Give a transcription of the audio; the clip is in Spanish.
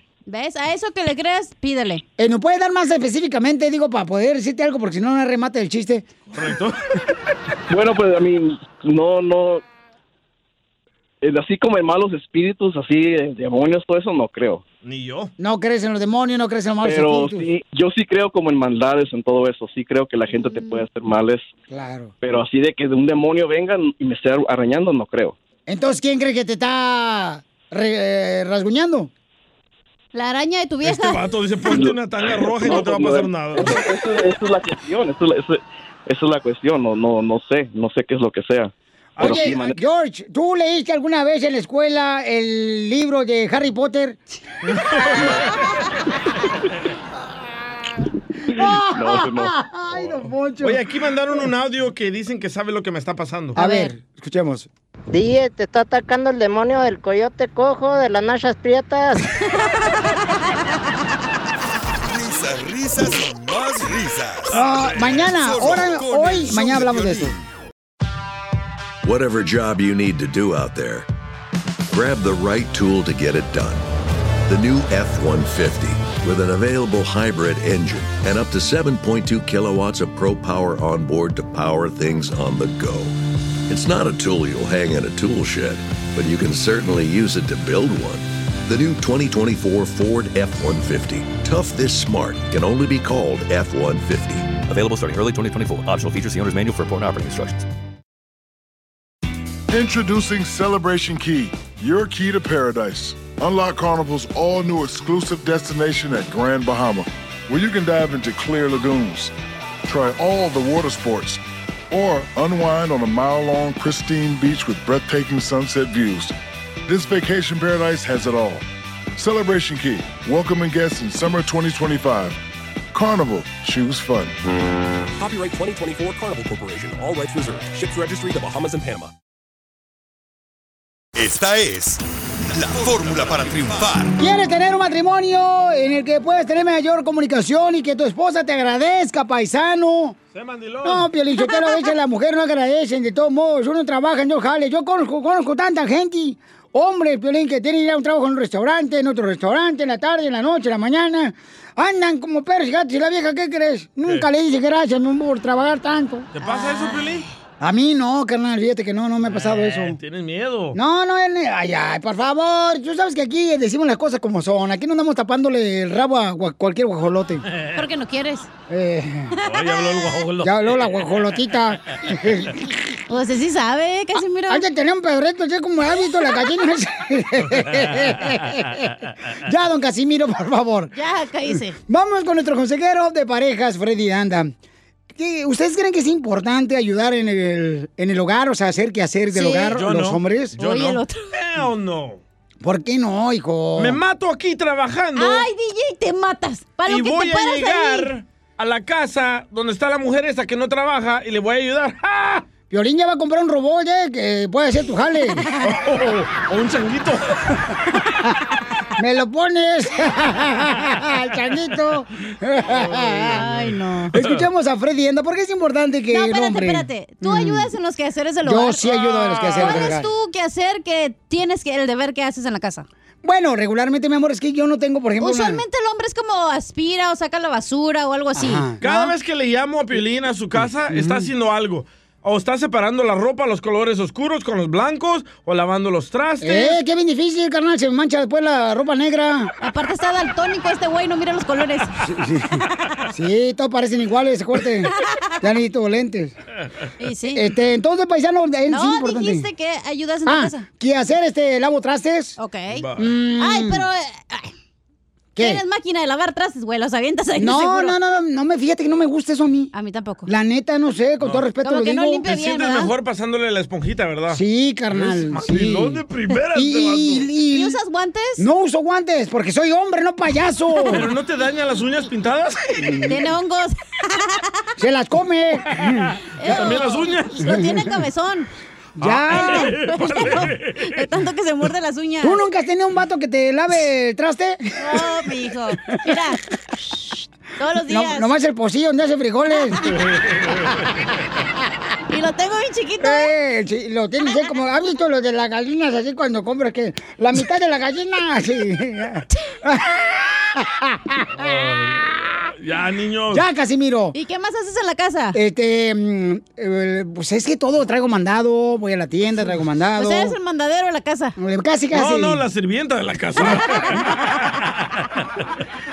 ¿Ves? A eso que le creas, pídele. Eh, ¿Nos puedes dar más específicamente, digo, para poder decirte algo? Porque si no, no remate el chiste. Bueno, pues a mí, no, no. eh, Así como en malos espíritus, así, eh, demonios, todo eso no creo. Ni yo. No crees en los demonios, no crees en los malos Pero espíritus. sí, yo sí creo como en maldades, en todo eso. Sí creo que la gente te Mm. puede hacer males. Claro. Pero así de que de un demonio vengan y me esté arañando, no creo. Entonces, ¿quién cree que te está re- eh, rasguñando? La araña de tu vieja. Este vato dice, ponte una tanga roja y no te va a pasar nada. Eso, eso es la cuestión, eso, es la- eso- eso es la cuestión. No, no, no sé, no sé qué es lo que sea. Pero Oye, sí, man- George, ¿tú leíste alguna vez en la escuela el libro de Harry Potter? No, eso no. Ay, don Ah, Poncho. Oye, aquí mandaron un audio que dicen que sabe lo que me está pasando. A ver, escuchemos. DJ, te está atacando el demonio del coyote cojo, de las nachas prietas. Risas, risas y más risas. Ah, mañana, Solo ahora, con el hoy, show mañana hablamos de Piolín. eso. Whatever job you need to do out there, grab the right tool to get it done. The new F 150 with an available hybrid engine and up to 7.2 kilowatts of pro power onboard to power things on the go. It's not a tool you'll hang in a tool shed, but you can certainly use it to build one. The new 2024 Ford F 150. Tough this smart can only be called F 150. Available starting early 2024. Optional features. See owner's manual for important operating instructions. Introducing Celebration Key, your key to paradise. Unlock Carnival's all new exclusive destination at Grand Bahama, where you can dive into clear lagoons, try all the water sports, or unwind on a mile long pristine beach with breathtaking sunset views. This vacation paradise has it all. Celebration Key, welcoming guests in summer 2025. Carnival, choose fun. Copyright 2024 Carnival Corporation. All rights reserved. Ships registry the Bahamas and Panama. Esta es la fórmula para triunfar. ¿Quieres tener un matrimonio en el que puedas tener mayor comunicación y que tu esposa te agradezca, paisano? Se mandiló. No, Piolín, yo te lo veces las mujeres no agradecen, de todos modos, uno trabaja, no jale. Yo conozco, conozco tanta gente, hombres, Piolín, que tienen que ir a un trabajo en un restaurante, en otro restaurante, en la tarde, en la noche, en la mañana. Andan como perros y gatos, y la vieja, ¿qué crees? Nunca le dice gracias, mi amor, por trabajar tanto. ¿Te pasa eso, Piolín? A mí no, carnal, fíjate que no, no me ha pasado Ah, eso. Eh, Tienes miedo. No, no, en- ay, ay, por favor. Tú sabes que aquí decimos las cosas como son. Aquí no andamos tapándole el rabo a gua- cualquier guajolote. Porque no quieres. Eh, Oye, habló el guajolote. ya habló la guajolotita. Ah, Pues sí sabe, casi mira. Hay que tener un pedreto, ya como ha visto la gallina. ya, don Casimiro, por favor. Ya, caíse. Vamos con nuestro consejero de parejas, Freddy Danda. ¿Qué- ¿Ustedes creen que es importante ayudar en el, en el hogar, o sea, hacer que hacer del Sí. hogar Yo los no. hombres? Yo Oye, no. el otro. o no? ¿Por qué no, hijo? Me mato aquí trabajando. Ay, DJ, te matas. Para lo y que voy te a paras llegar ahí. a la casa donde está la mujer esa que no trabaja y le voy a ayudar. Piolín ya va a comprar un robot, ¿eh? Que puede ser tu jale. Oh, o un changuito. Me lo pones. Changuito. Ay, no. Escuchamos a Freddy Enda, porque es importante que. No, espérate, nombre. espérate. Tú ayudas en los quehaceres del Yo hogar. sí ayudo en los quehaceres ¿Cuál del es hogar. tu quehacer que tienes que, el deber que haces en la casa? Mm. Bueno, regularmente, mi amor, es que yo no tengo, por ejemplo. una- Usualmente el hombre es como aspira o saca la basura o algo así. Cada vez que le llamo a Piolín a su casa, está haciendo algo. O está separando la ropa, los colores oscuros con los blancos, o lavando los trastes. Eh, qué bien difícil, carnal. Se me mancha después la ropa negra. Aparte está daltónico este güey, no mira los colores. Sí, todos parecen iguales, corte. Ya necesito lentes. Y sí. Este, entonces, paisano, es no, importante. dijiste que ayudas en tu ah, casa. ¿qué hacer? Este, lavo trastes. Ok. Mm. Ay, pero... eh, ay. ¿Qué? Tienes máquina de lavar trastes, güey, los avientas ahí No, seguro. no, no, no, no me fíjate que no me gusta eso a mí. A mí tampoco. La neta, no sé, con todo respeto lo digo. Te sientes mejor pasándole la esponjita, ¿verdad? Sí, carnal. Es Sí. mandilón de primera. Y, este vato. y- y- usas guantes? No uso guantes porque soy hombre, no payaso. ¿Pero no te dañan las uñas pintadas? Tiene hongos. Se las come. Eh, También las uñas. pues Lo tiene cabezón. Ah. Ya. Es tanto que se muerde las uñas. ¿Tú nunca has tenido un vato que te lave el traste? No, mi hijo. Mira. Todos los No- días. nomás el pocillo donde hace frijoles. Y lo tengo bien chiquito. Eh, sí, lo tienes ahí como, ¿has visto lo de las gallinas así cuando compras que la mitad de la gallina? así. Ya, niños. ya, Casimiro. ¿Y qué más haces en la casa? Este, mm, eh, pues es que todo traigo mandado, voy a la tienda, traigo mandado. Pues eres el mandadero de la casa. Casi, No, casi. no, la sirvienta de la casa. Ah,